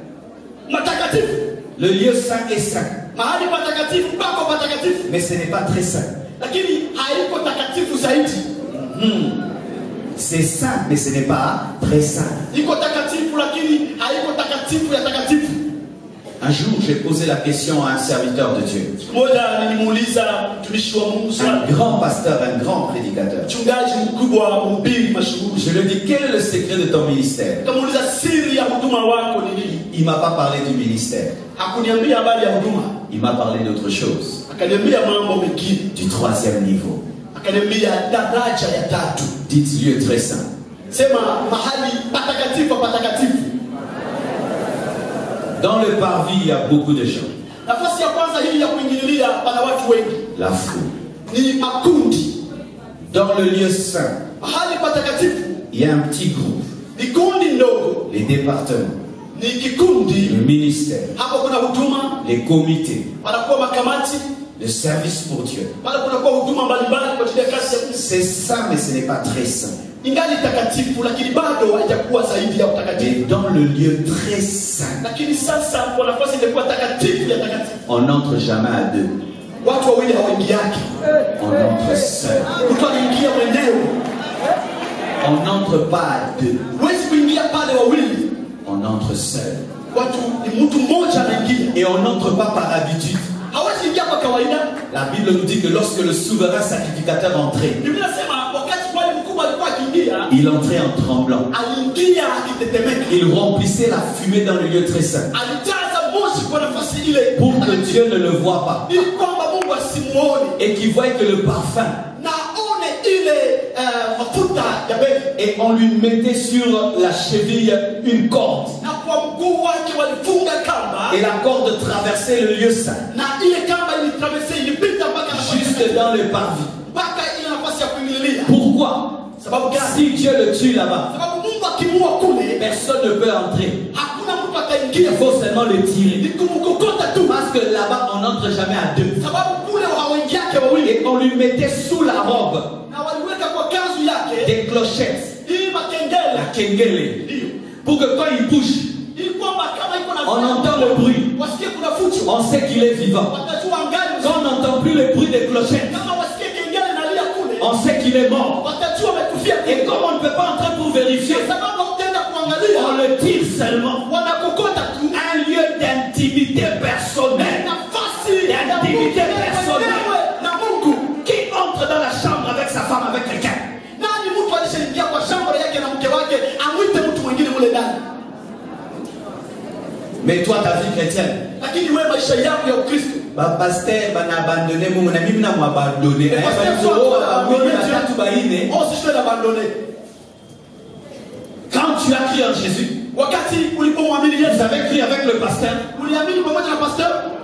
Le lieu saint est saint. Mais ce n'est pas très saint. zaidi C'est saint, mais ce n'est pas très saint. iko takatifu lakini haiko takatifu ya takatifu Un jour, j'ai posé la question à un serviteur de Dieu. Un grand pasteur, un grand prédicateur. Je lui ai dit, quel est le secret de ton ministère? Il m'a pas parlé du ministère. Il m'a parlé d'autre chose. Du troisième niveau. akaniambia daraja ya tatu Dites lieu très saint. Dans le parvis, il y a beaucoup de gens. La foule. Dans le lieu saint, patakatifu il y a un petit groupe. Les départements, le ministère, huduma les comités, le service pour Dieu. C'est ça, mais ce n'est pas très saint. Ingali takatifu lakini bado haijakuwa zaidi ya Mais utakatifu dans le lieu très saint, lakini sasa kwa nafasi ingekuwa takatifu ya takatifu on n'entre jamais à deux. watu wawili hawaingiake On entre seul. mtu anaingia mwenyewe On n'entre pas à deux. huwezi kuingia pale wawili On entre seul. watu ni mtu mmoja anaingia Et on n'entre pas par habitude. hawezi ingia kwa kawaida La Bible nous dit que lorsque le souverain sacrificateur entrait, biblia nasema wakati pale mkubwa alikuwa akiingia il entrait en tremblant. Il remplissait la fumée dans le lieu très saint. Pour que Dieu ne le voie pas. Et qu'il voie que le parfum. beli Et on lui mettait sur la cheville une corde. Et la corde traversait le lieu saint. Juste dans le parvis. Pourquoi? Sababu gani Si Dieu le tue là-bas, sababu mungu akimua kule personne ne peut entrer. hakuna mtu Il faut seulement le ni tirer. kumkokota tu Parce que là-bas, on n'entre jamais à deux. sababu kule hawaingiake wawili Et on lui mettait sous la robe. Na waliweka kwa kanzu yake des clochettes, ili makengele la kengele, ndiyo pour que quand il bouge, on entend le bruit. On sait qu'il est vivant. Quand on n'entend plus le bruit des clochettes, on sait qu'il est mort. Et comme on ne peut pas entrer pour vérifier, kuangalia on le tire seulement. Un lieu d'intimité personnelle. nafasi ya Intimité Mungu personnelle. Qui entre dans la chambre avec sa femme, avec quelqu'un? Mais toi, ta vie chrétienne, lakini wewe maisha yako ya ukristo ba pasteur bana abandonné mungu na mimi na Eh, oh je vais l'abandonner quand tu as crié en Jésus wakati ulipomwamini vous yesu avez crié avec le pasteur uliamini pamoja na pasteur